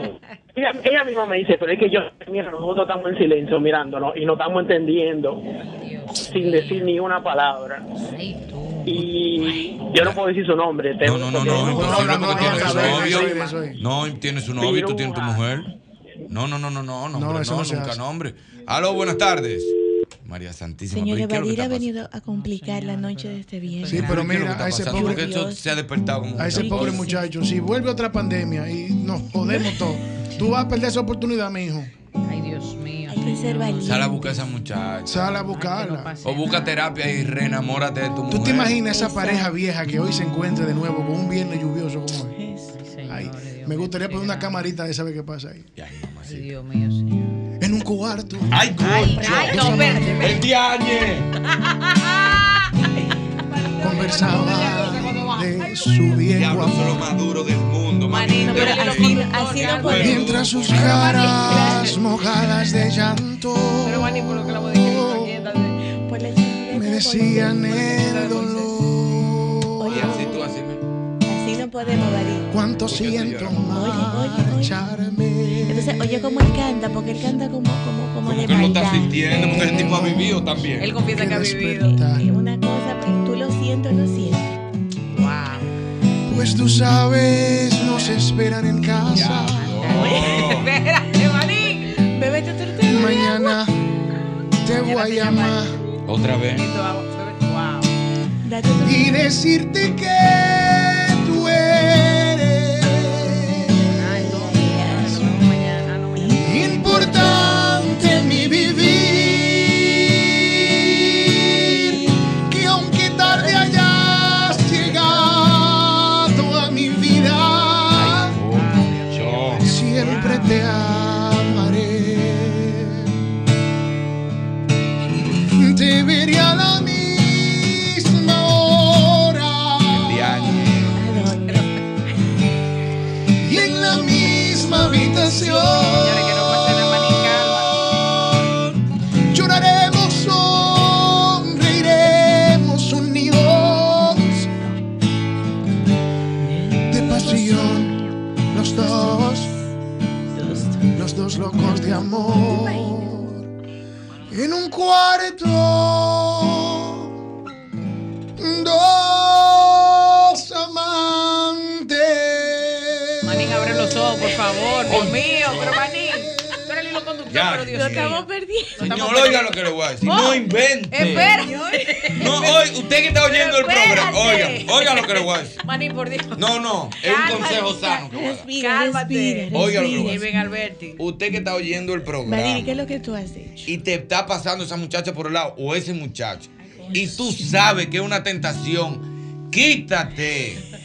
Ella, ella misma me dice, pero es que yo, mira, nosotros estamos en silencio mirándonos y no estamos entendiendo sin decir ni una palabra. Y yo no puedo decir su nombre. No, no, no, no, Imposible que tú tienes no, su novio. no, no, no, no, ah. No, tienes su novio y tú tienes tu mujer. No, no, no, no, no, no, hombre, eso no, no se nunca hace. nombre. Aló, buenas tardes. María Santísima. Señor pero ¿qué es lo que Evadir está ha pasando? venido a complicar la noche de este viernes. Sí, pero ¿Qué es lo que mira, está a ese pasando? pobre Porque esto Dios. se ha despertado como A ese mucha pobre cosa. muchacho, si vuelve otra pandemia y nos jodemos todos, tú vas a perder esa oportunidad, mijo. Ay, Dios mío. Hay que ser Sal a buscar a esa muchacha. Sal a buscarla. O busca terapia y reenamórate de tu mujer. ¿Tú te imaginas esa pareja vieja que hoy se encuentra de nuevo con un viernes lluvioso como es? Ay, me gustaría poner una camarita de saber qué pasa ahí. Dios mío, señor. En un cuarto. ¡Ay, ay, no, espérate, espérate. ¡El diañe! Conversaba de su viejo amor. lo más duro del mundo, manito. pero Pero al fin, fin, así no puedo. Mientras sus caras mojadas de llanto. Me decían el dolor. Y así tú, así me. Así no podemos, Darío. Cuánto siento marcharme. Entonces, oye cómo él canta, porque él canta como, como, como de Porque él lo está maldad. sintiendo, porque el tipo ha vivido también. Él confiesa que ha vivido. Una cosa, pues, tú lo siento, lo siento. Pues tú sabes, nos esperan en casa. Espérate, Marín. Bebete tú Mañana te voy a llamar. Otra vez. Y decirte que tú eres importante en mi vivir. Que aunque tarde hayas llegado a mi vida, siempre te amaré. Te veré a la misma hora. Y en la misma habitación. Lloraremos, sonreiremos unidos. De pasión, los dos. Los dos locos de amor. En un cuarto. Dos amantes. Manín, abre los ojos, por favor. Dios mío, pero Manín. Tú eres el hilo conductor, Ya, pero Dios Dios mío. mío. perdiendo. Señor, oiga lo que le voy a decir. Oh, No invente. Espera. No, oiga, usted que está oyendo el Espérate. programa, oiga, oiga lo que le voy a decir. Manín, por Dios. No, no, es un Cálmate. consejo sano que Eh, voy a dar. Cálmate. Oiga lo que le voy a Ven, Alberti. decir. Usted que está oyendo el Valerie, programa ¿qué es lo que tú haces? y te está pasando esa muchacha por el lado o ese muchacho y tú sabes que es una tentación, quítate.